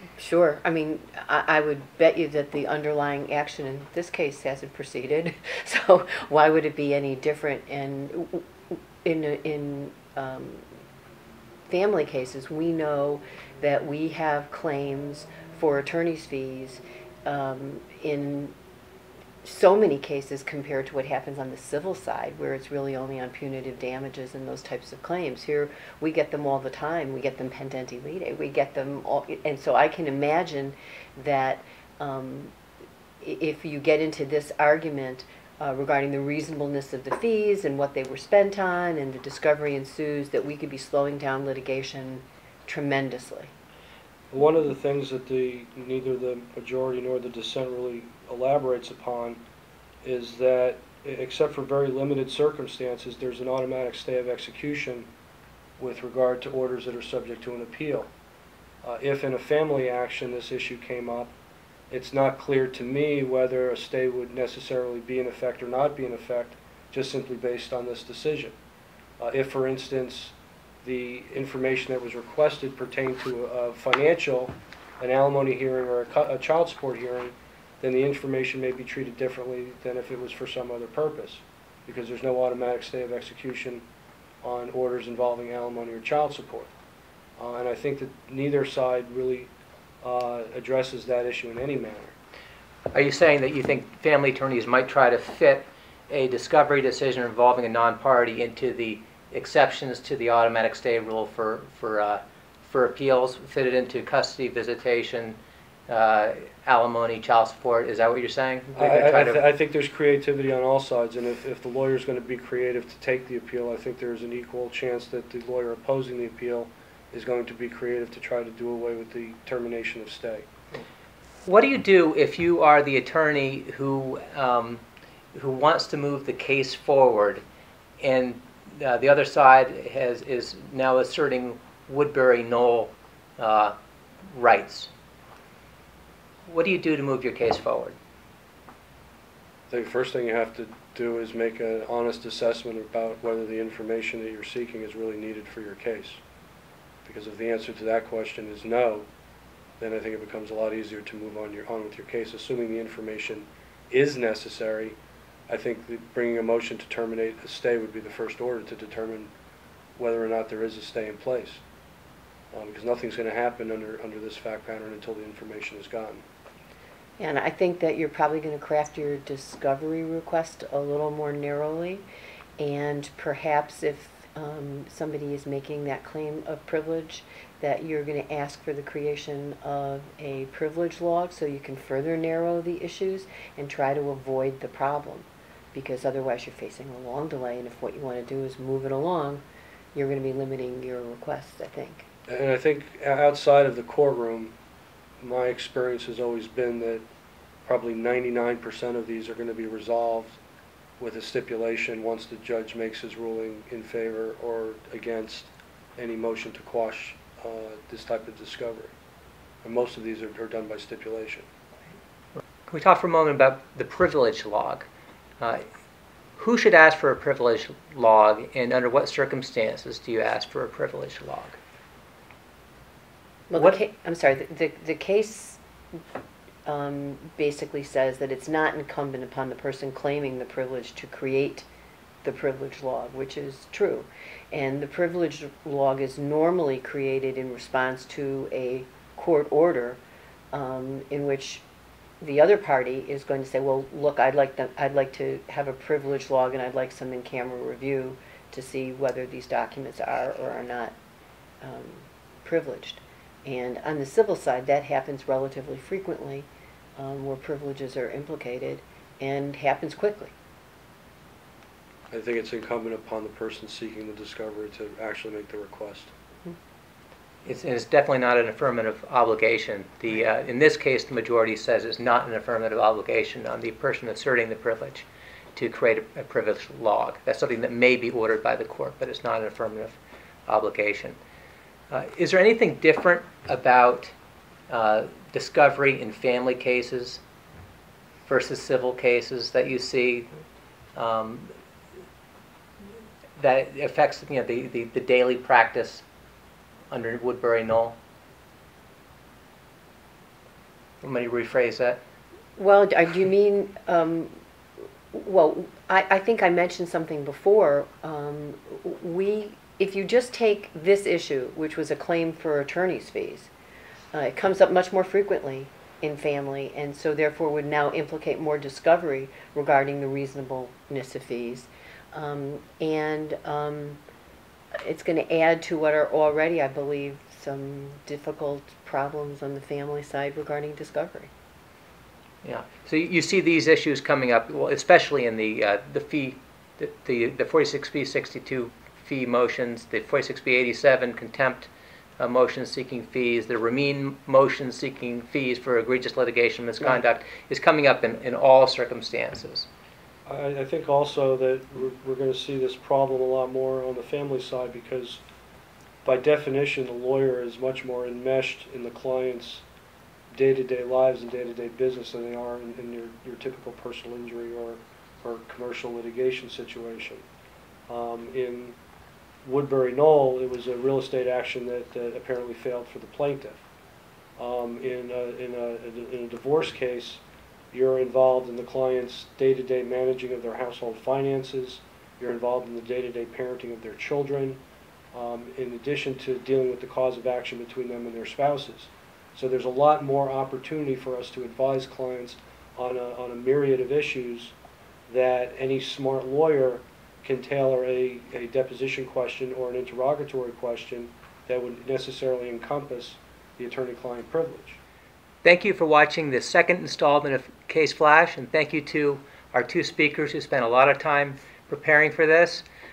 Sure. I mean, I, I would bet you that the underlying action in this case hasn't proceeded. So why would it be any different in in in um, family cases? We know that we have claims for attorney's fees um, in so many cases compared to what happens on the civil side, where it's really only on punitive damages and those types of claims. Here, we get them all the time. We get them pendente lite. We get them all, and so I can imagine that um, if you get into this argument uh, regarding the reasonableness of the fees and what they were spent on, and the discovery ensues, that we could be slowing down litigation tremendously. One of the things that the, neither the majority nor the dissent really elaborates upon is that, except for very limited circumstances, there's an automatic stay of execution with regard to orders that are subject to an appeal. Uh, If in a family action this issue came up, it's not clear to me whether a stay would necessarily be in effect or not be in effect, just simply based on this decision. Uh, If, for instance, the information that was requested pertained to a financial, an alimony hearing or a a child support hearing, then the information may be treated differently than if it was for some other purpose, because there's no automatic stay of execution on orders involving alimony or child support. Uh, And I think that neither side really uh, addresses that issue in any manner. Are you saying that you think family attorneys might try to fit a discovery decision involving a non-party into the exceptions to the automatic stay rule for, for, uh, for appeals, fit it into custody, visitation, uh, alimony, child support? Is that what you're saying? I, They're gonna I, try I to- I think there's creativity on all sides, and if, if the lawyer's gonna be creative to take the appeal, I think there's an equal chance that the lawyer opposing the appeal is going to be creative to try to do away with the termination of stay. What do you do if you are the attorney who, um, who wants to move the case forward and uh, the other side has, is now asserting Woodbury Knoll uh, rights? What do you do to move your case forward? I think the first thing you have to do is make an honest assessment about whether the information that you're seeking is really needed for your case. Because if the answer to that question is no, then I think it becomes a lot easier to move on your, on with your case. Assuming the information is necessary, I think bringing a motion to terminate a stay would be the first order to determine whether or not there is a stay in place. um, because nothing's going to happen under, under this fact pattern until the information is gotten. And I think that you're probably going to craft your discovery request a little more narrowly. And perhaps if um, somebody is making that claim of privilege, that you're going to ask for the creation of a privilege log so you can further narrow the issues and try to avoid the problem. Because otherwise you're facing a long delay, and if what you want to do is move it along, you're going to be limiting your requests, I think. And I think outside of the courtroom, my experience has always been that probably ninety-nine percent of these are gonna be resolved with a stipulation once the judge makes his ruling in favor or against any motion to quash, uh, this type of discovery. And most of these are, are done by stipulation. Can we talk for a moment about the privilege log? Uh, who should ask for a privilege log, and under what circumstances do you ask for a privilege log? Well, What- the ca- I'm sorry, the, the, the case, um, basically says that it's not incumbent upon the person claiming the privilege to create the privilege log, which is true. And the privilege log is normally created in response to a court order, um, in which the other party is going to say, well, look, I'd like them, I'd like to have a privilege log and I'd like some in-camera review to see whether these documents are or are not, um, privileged. And on the civil side, that happens relatively frequently, um, where privileges are implicated and happens quickly. I think it's incumbent upon the person seeking the discovery to actually make the request. It's, it's definitely not an affirmative obligation. The, uh, in this case, the majority says it's not an affirmative obligation on the person asserting the privilege to create a, a privilege log. That's something that may be ordered by the court, but it's not an affirmative obligation. Uh, is there anything different about uh, discovery in family cases versus civil cases that you see um, that affects you know, the, the, the daily practice under Woodbury Knoll? Let me rephrase that. Well, uh, do you mean, um, well, I, I think I mentioned something before. Um, we, if you just take this issue, which was a claim for attorney's fees, uh, it comes up much more frequently in family, and so therefore would now implicate more discovery regarding the reasonableness of fees. Um, and um, it's going to add to what are already, I believe, some difficult problems on the family side regarding discovery. Yeah. So you, see these issues coming up, well, especially in the uh, the fee, the the, the 46B 62 fee motions, the 46B 87 contempt uh, motions seeking fees, the Ramin motion seeking fees for egregious litigation misconduct is coming up in, in all circumstances. I, I think also that we're, we're gonna see this problem a lot more on the family side because by definition, the lawyer is much more enmeshed in the client's day-to-day lives and day-to-day business than they are in, in your, your typical personal injury or, or commercial litigation situation. Um, in Woodbury Knoll, it was a real estate action that, that apparently failed for the plaintiff. Um, in a, in a, in a divorce case, you're involved in the client's day-to-day managing of their household finances. You're involved in the day-to-day parenting of their children, um, in addition to dealing with the cause of action between them and their spouses. So there's a lot more opportunity for us to advise clients on a, on a myriad of issues that any smart lawyer can tailor a, a deposition question or an interrogatory question that would necessarily encompass the attorney-client privilege. Thank you for watching the second installment of Case Flash, and thank you to our two speakers who spent a lot of time preparing for this.